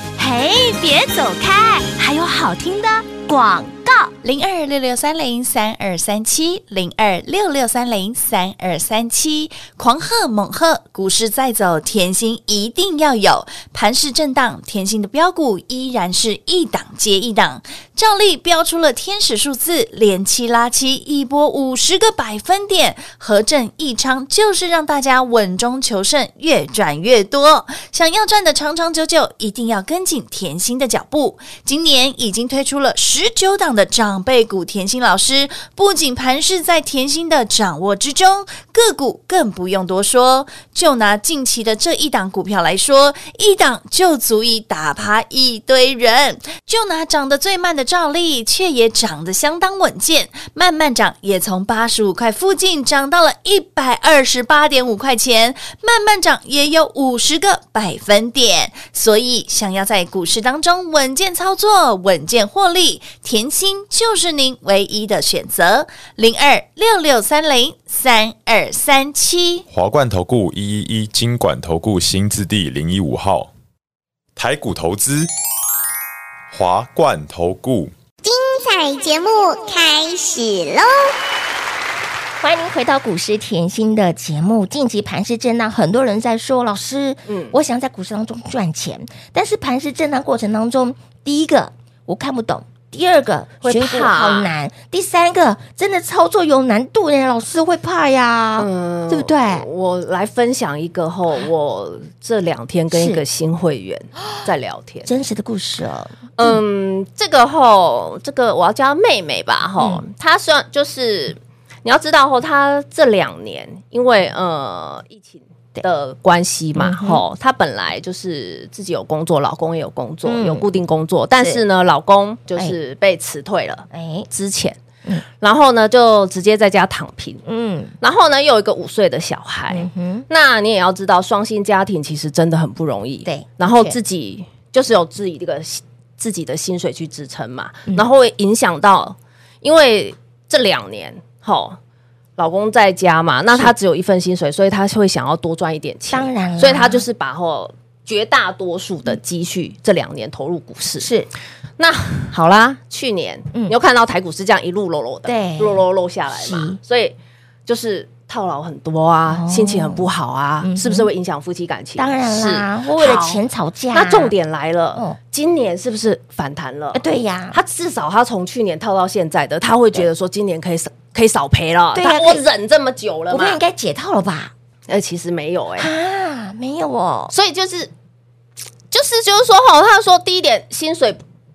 嘿，别走开，还有好听的广告。零二六六三零三二三七，零二六六三零三二三七，狂贺猛贺，股市再走，甜心一定要有。盘势震荡，甜心的标股依然是一档接一档，照例标出了天使数字，连七拉七，一波五十个百分点，合正一昌就是让大家稳中求胜，越赚越多。想要赚的长长久久，一定要跟紧甜心的脚步。今年已经推出了十九档的长辈股，甜心老师不仅盘势在甜心的掌握之中，个股更不用多说。就拿近期的这一档股票来说，一档就足以打趴一堆人。就拿涨得最慢的照例，却也涨得相当稳健，慢慢涨也从八十五块附近涨到了一百二十八点五块钱，慢慢涨也有五十个百分点。所以，想要在股市当中稳健操作、稳健获利，甜心就是您唯一的选择。零二六六三零三二三七。华冠投顾一一一金管投顾新字第零一五号，台股投资，华冠投顾。彩节目开始喽！欢迎您回到股市甜心的节目。近期盘市震荡，很多人在说，老师，嗯嗯，我想在股市当中赚钱，但是盘市震荡过程当中，第一个我看不懂。第二个会选股怕好难，第三个真的操作有难度呢，老师会怕呀，嗯对不对？我来分享一个后，我这两天跟一个是新会员在聊天。真实的故事哦，嗯，这个吼，这个我要叫她妹妹吧，吼，她虽然就是你要知道吼，她这两年因为呃疫情。的关系嘛，吼、她本来就是自己有工作，老公也有工作，嗯有固定工作，但是呢，老公就是被辞退了。哎，之前，然后呢就直接在家躺平，嗯然后呢又有一个五岁的小孩，嗯，那你也要知道，双薪家庭其实真的很不容易。对然后的确自己就是有自己这个自己的薪水去支撑嘛，嗯然后会影响到，因为这两年吼，老公在家嘛，那他只有一份薪水，所以他会想要多赚一点钱，当然啦所以他就是把吼绝大多数的积蓄这两年投入股市。是嗯那好啦，去年、你又看到台股是这样一路落落的，对落落落下来嘛是，所以就是套牢很多啊，哦心情很不好啊，嗯哼是不是会影响夫妻感情？当然啦，是我为了。好钱吵架。那重，点来了，哦今年是不是反弹了？呃对呀，他至少他从去年套到现在的，他会觉得说今年可以少可以少赔了。对呀他可我以忍这么久了我们嘛应？该解套了吧？呃，其实没有哎、啊，没有哦，所以就是就是就是说哈，他说第一点薪水